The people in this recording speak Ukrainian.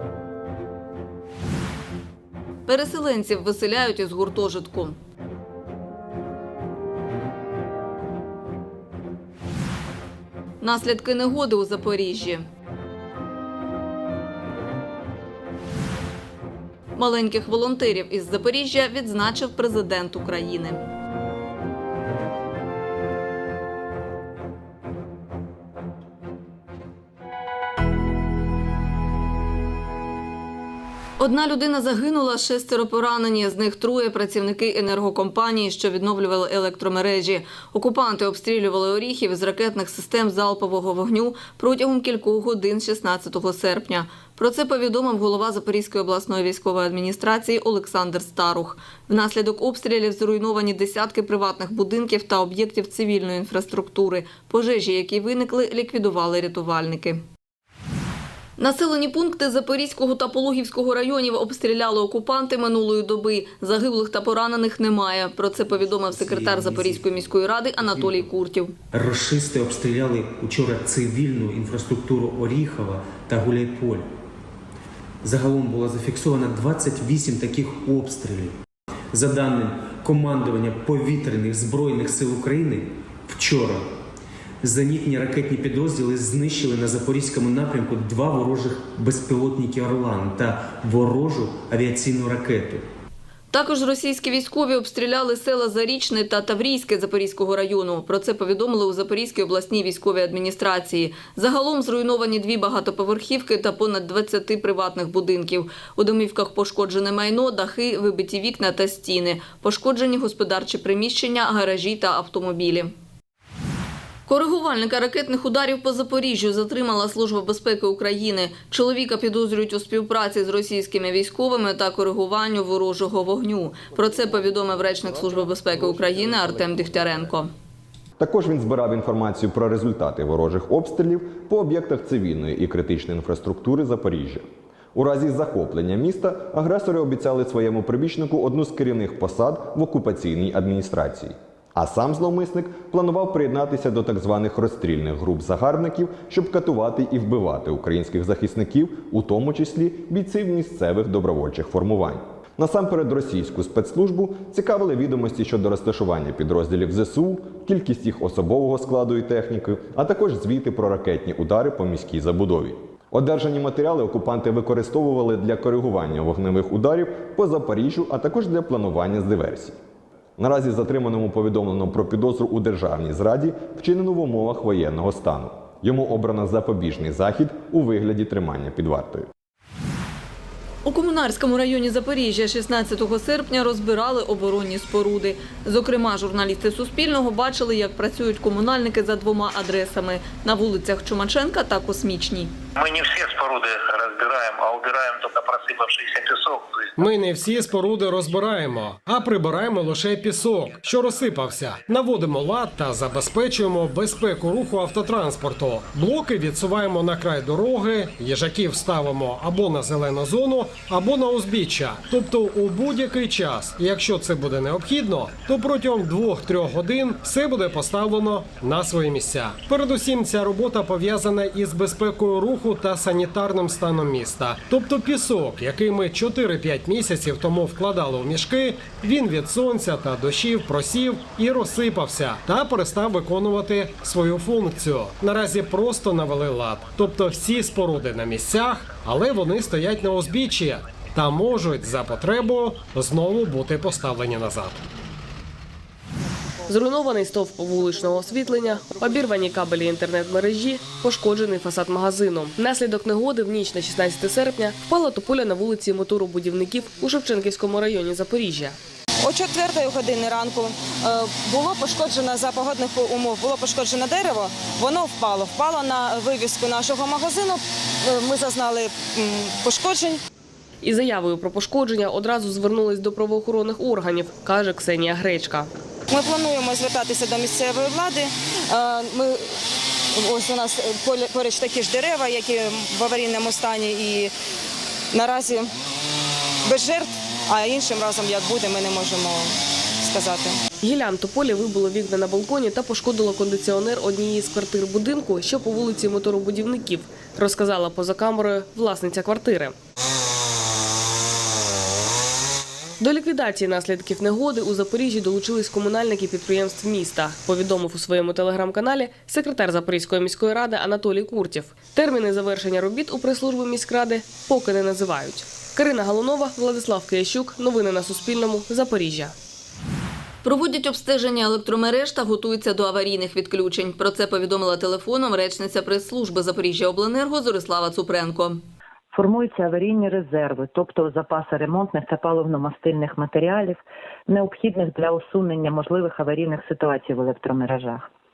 Переселенців виселяють із гуртожитку. Наслідки негоди у Запоріжжі. Маленьких волонтерів із Запоріжжя відзначив президент України. Одна людина загинула, шестеро поранені. З них троє працівники енергокомпанії, що відновлювали електромережі. Окупанти обстрілювали оріхів з ракетних систем залпового вогню протягом кількох годин 16 серпня. Про це повідомив голова Запорізької обласної військової адміністрації Олександр Старух. Внаслідок обстрілів зруйновані десятки приватних будинків та об'єктів цивільної інфраструктури. Пожежі, які виникли, ліквідували рятувальники. Населені пункти Запорізького та Пологівського районів обстріляли окупанти минулої доби. Загиблих та поранених немає. Про це повідомив секретар Запорізької міської ради Анатолій Куртів. Рашисти обстріляли учора цивільну інфраструктуру Оріхова та Гуляйполь. Загалом було зафіксовано 28 таких обстрілів. За даним командування повітряних збройних сил України, вчора зенітні ракетні підрозділи знищили на запорізькому напрямку два ворожих безпілотники Орлан та ворожу авіаційну ракету. Також російські військові обстріляли села Зарічне та Таврійське Запорізького району. Про це повідомили у Запорізькій обласній військовій адміністрації. Загалом зруйновані дві багатоповерхівки та понад 20 приватних будинків. У домівках пошкоджене майно, дахи, вибиті вікна та стіни. Пошкоджені господарчі приміщення, гаражі та автомобілі. Коригувальника ракетних ударів по Запоріжжю затримала Служба безпеки України. Чоловіка підозрюють у співпраці з російськими військовими та коригуванню ворожого вогню. Про це повідомив речник Служби безпеки України Артем Дегтяренко. Також він збирав інформацію про результати ворожих обстрілів по об'єктах цивільної і критичної інфраструктури Запоріжжя. У разі захоплення міста агресори обіцяли своєму прибічнику одну з керівних посад в окупаційній адміністрації. А сам зловмисник планував приєднатися до так званих розстрільних груп загарбників, щоб катувати і вбивати українських захисників, у тому числі бійців місцевих добровольчих формувань. Насамперед російську спецслужбу цікавили відомості щодо розташування підрозділів ЗСУ, кількість їх особового складу і техніки, а також звіти про ракетні удари по міській забудові. Одержані матеріали окупанти використовували для коригування вогневих ударів по Запоріжжю, а також для планування з диверсій. Наразі затриманому повідомлено про підозру у державній зраді, вчинену в умовах воєнного стану. Йому обрано запобіжний захід у вигляді тримання під вартою. У комунарському районі Запоріжжя 16 серпня розбирали оборонні споруди. Зокрема, журналісти Суспільного бачили, як працюють комунальники за двома адресами на вулицях Чумаченка та Космічній. Ми не всі споруди розбираємо, а обираємо тільки просипавшийся пісок. Ми не всі споруди розбираємо, а прибираємо лише пісок, що розсипався. Наводимо лад та забезпечуємо безпеку руху автотранспорту. Блоки відсуваємо на край дороги, їжаків ставимо або на зелену зону або на узбіччя. Тобто у будь-який час, якщо це буде необхідно, то протягом 2-3 годин все буде поставлено на свої місця. Передусім, ця робота пов'язана із безпекою руху та санітарним станом міста. Тобто пісок, який ми 4-5 місяців тому вкладали у мішки, він від сонця та дощів просів і розсипався та перестав виконувати свою функцію. Наразі просто навели лад. Тобто всі споруди на місцях, але вони стоять на узбіччі та можуть за потребу знову бути поставлені назад. Зруйнований стовп вуличного освітлення, обірвані кабелі інтернет-мережі, пошкоджений фасад магазину. Внаслідок негоди в ніч на 16 серпня впала тополя на вулиці моторобудівників у Шевченківському районі Запоріжжя. О 4 години ранку е, було пошкоджено за погодних умов, було пошкоджено дерево, воно впало. Впало на вивіску нашого магазину. Е, Ми зазнали пошкоджень. Із заявою про пошкодження одразу звернулись до правоохоронних органів, каже Ксенія Гречка. Ми плануємо звертатися до місцевої влади. Е, Ми ось у нас поруч такі ж дерева, які в аварійному стані, і наразі без жертв, а іншим разом як буде, ми не можемо сказати. Гіллян тополі вибило вікна на балконі та пошкодило кондиціонер однієї з квартир будинку, що по вулиці моторобудівників, розказала поза камерою власниця квартири. До ліквідації наслідків негоди у Запоріжжі долучились комунальники підприємств міста. Повідомив у своєму телеграм-каналі секретар Запорізької міської ради Анатолій Куртєв. Терміни завершення робіт у прес-службі міськради поки не називають. Карина Галунова, Владислав Киящук. Новини на Суспільному. Запоріжжя. Проводять обстеження електромереж та готуються до аварійних відключень. Про це повідомила телефоном речниця прес-служби Запоріжжя Обленерго Зорислава Цупренко. Формуються аварійні резерви, тобто запаси ремонтних та паливно-мастильних матеріалів, необхідних для усунення можливих аварійних ситуацій в електромережах.